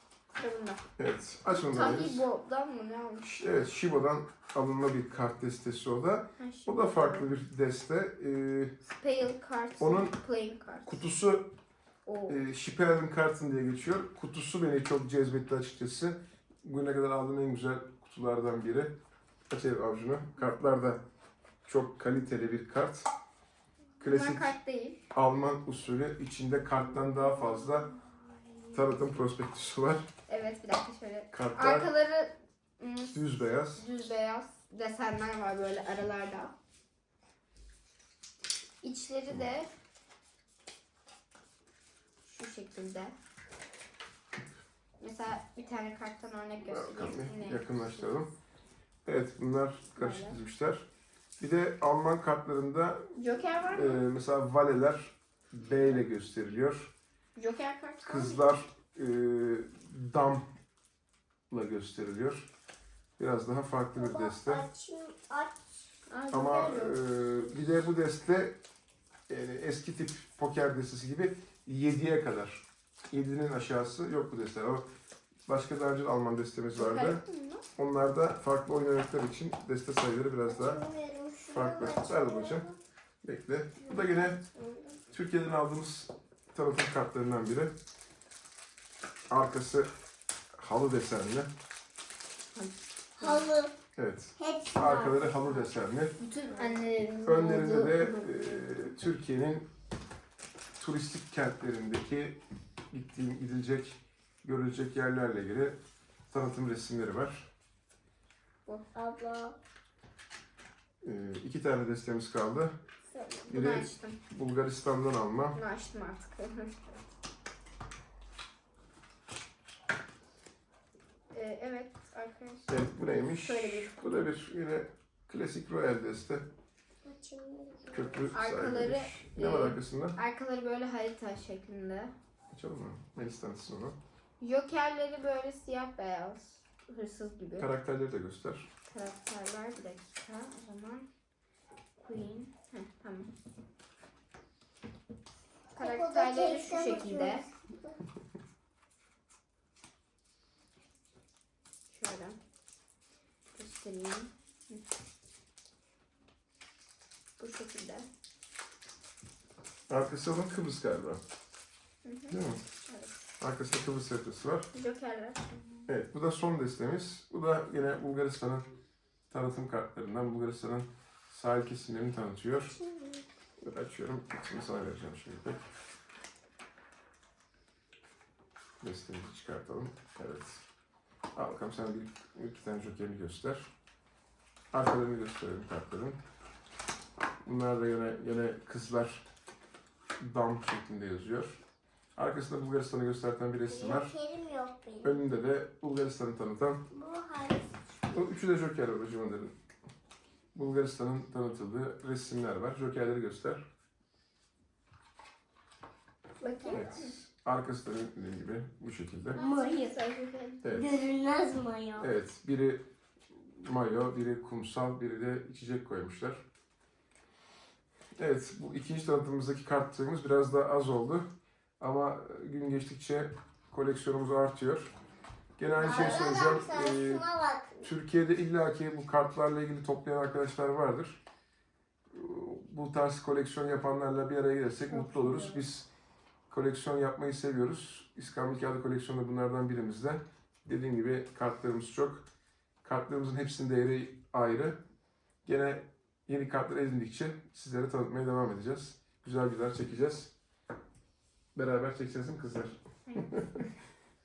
Kitabında. Evet. Aç onu da Melis. Bob'dan mı ne almış? Evet, Shibo'dan alınma bir kart destesi o da. Ha, O da farklı bir deste. Ee, Spell card. Onun- Playing card. kutusu Oo. e, Shipper'ın kartın diye geçiyor. Kutusu beni çok cezbetti açıkçası. Bugüne kadar aldığım en güzel kutulardan biri. Aç ev avucunu. Kartlar da çok kaliteli bir kart. Klasik kart değil. Alman usulü içinde karttan daha fazla tanıtım prospektüsü var. Evet bir dakika şöyle. Kartlar Arkaları ım, düz beyaz. düz beyaz desenler var böyle aralarda. İçleri de şu şekilde. Mesela bir tane karttan örnek göstereyim. Yine yakınlaştıralım. Evet bunlar karışık Böyle. dizmişler. Bir de Alman kartlarında Joker var e, mı? mesela valeler B ile gösteriliyor. Joker kart var mı? Kızlar e, damla gösteriliyor. Biraz daha farklı bir deste. Aç. Ama e, bir de bu deste yani eski tip poker destesi gibi 7'ye kadar. 7'nin aşağısı yok bu deste. O başka daha önce Alman destemiz vardı. bunda? Onlarda farklı oynayanlar için deste sayıları biraz daha farklı. Ver babacığım. bekle. Bu da yine Türkiye'den aldığımız tanıtım kartlarından biri. Arkası halı desenli. Halı. Evet. Hepsi Arkaları halı desenli. Bütün Önlerinde de e, Türkiye'nin turistik kentlerindeki gittiğim, gidilecek, görülecek yerlerle ilgili tanıtım resimleri var. Abla. E, iki tane destemiz kaldı. Bunu Biri açtım. Bulgaristan'dan alma. Bunu açtım artık. Ee, evet arkadaşlar. Evet bu neymiş? Şöyle bir- Bu da bir yine klasik Royal deste. Köprü Arkaları, sahibiymiş. Ne var e, arkasında? Arkaları böyle harita şeklinde. Açalım mı? Melis tanıtsın onu. Jokerleri böyle siyah beyaz. Hırsız gibi. Karakterleri de göster. Karakterler bir dakika. O zaman Queen. Heh, tamam. Karakterleri şu şekilde. Şöyle. Göstereyim. Hı. Bu şekilde. Arkası onun Kıbrıs galiba. Değil mi? Evet. Arkasında Kıbrıs haritası var. Jokerler. Evet, bu da son destemiz. Bu da yine Bulgaristan'ın tanıtım kartlarından. Bulgaristan'ın sahil kesimlerini tanıtıyor. Dur açıyorum. Şimdi sana vereceğim şimdi. Destemizi çıkartalım. Evet. Al bakalım sen bir, iki tane jokerini göster. Arkalarını gösterelim kartların. Bunlar da yine, yine kızlar dam şeklinde yazıyor. Arkasında Bulgaristan'ı gösteren bir resim var. Jokerim yok benim. Önünde de Bulgaristan'ı tanıtan, Bu hangisi? bu üçü de Joker hocam onların. Bulgaristan'ın tanıtıldığı resimler var. Jokerleri göster. Bakayım. Evet. Arkası da dediğim gibi bu şekilde. Mayı. Evet. Görünmez mayo. Evet. Biri mayo, biri kumsal, biri de içecek koymuşlar. Evet. Bu ikinci tanıtımımızdaki kartlarımız biraz daha az oldu. Ama gün geçtikçe koleksiyonumuz artıyor. Gene aynı şeyi söyleyeceğim. Adam sen Ee, şuna bak. Türkiye'de illaki bu kartlarla ilgili toplayan arkadaşlar vardır. Bu tarz koleksiyon yapanlarla bir araya gelirsek mutlu oluruz. Biz koleksiyon yapmayı seviyoruz. İskambil Kağıdı koleksiyonu da bunlardan birimizde. Dediğim gibi kartlarımız çok. Kartlarımızın hepsinin değeri ayrı. Gene yeni kartlar edindikçe sizlere tanıtmaya devam edeceğiz. Güzel güzel çekeceğiz. Beraber çekeceğiz mi kızlar?